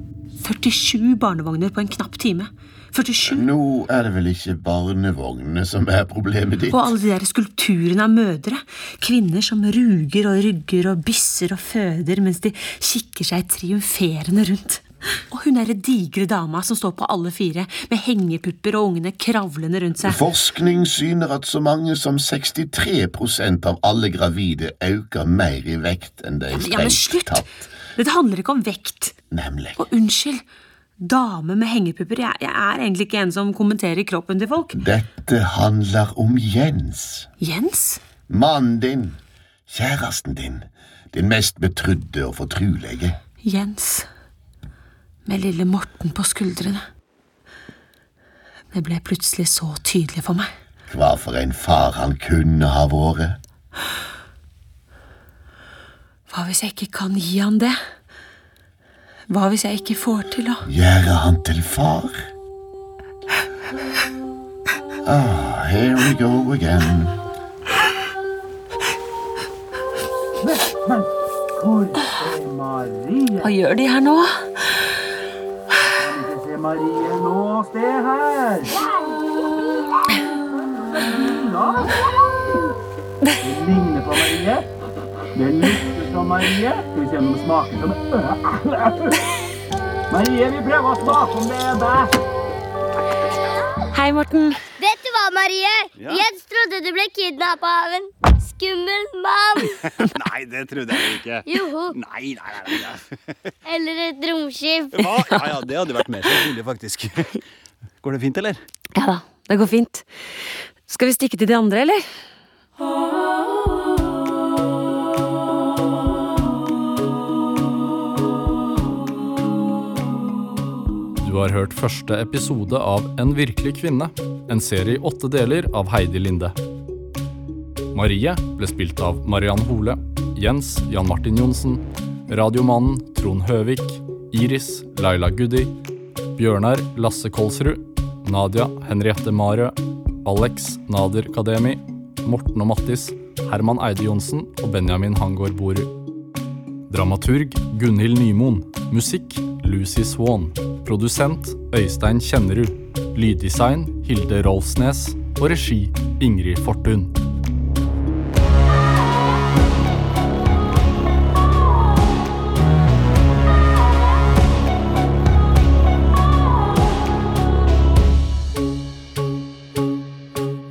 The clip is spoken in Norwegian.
47 barnevogner på en knapp time. 47. Nå er det vel ikke barnevognene som er problemet ditt? Og alle de der skulpturene av mødre. Kvinner som ruger og rygger og bysser og føder mens de kikker seg triumferende rundt. Og hun derre digre dama som står på alle fire med hengepupper og ungene kravlende rundt seg. Forskning syner at så mange som 63 av alle gravide øker mer i vekt enn de Ja, men strengt slutt! tatt. Dette handler ikke om vekt. Nemlig. Og unnskyld, dame med hengepupper. Jeg, jeg er egentlig ikke en som kommenterer kroppen til folk. Dette handler om Jens. Jens? Mannen din. Kjæresten din. Din mest betrudde og fortrulige. Jens. Med lille Morten på skuldrene. Det ble plutselig så tydelig for meg. Hva for en far han kunne ha vært. Hva hvis jeg ikke kan gi han det? Hva hvis jeg ikke får til å Gjøre han til far. Ah, here we go again. Hva gjør de her nå? Marie, nå se her! Det ligner på Marie. Det lukter som Marie. Skal vi se om det smaker som Marie, vi prøver å smake om det er bæsj. Hei, Morten. Vet du hva, Marie? Ja. Jens trodde du ble kidnappa av en skummel mann. Nei, det trodde jeg jo ikke. Joho. Nei, nei, nei, nei. Eller et um romskip. Hva? Ja, ja, det hadde vært mer sannsynlig, faktisk. Går det fint, eller? Ja da, det går fint. Skal vi stikke til de andre, eller? Du har hørt første episode av En virkelig kvinne, en serie i åtte deler av Heidi Linde. Marie ble spilt av Mariann Hole, Jens Jan Martin Johnsen, Radiomannen Trond Høvik, Iris Laila Guddi, Bjørnar Lasse Kolsrud, Nadia Henriette Marø, Alex Nader Kademi, Morten og Mattis, Herman Eide Johnsen og Benjamin Hangård Borud. Dramaturg Gunhild Nymoen. Musikk Lucy Swan. Produsent Øystein Kjennerud. Lyddesign Hilde Rolfsnes. Og regi Ingrid Fortun.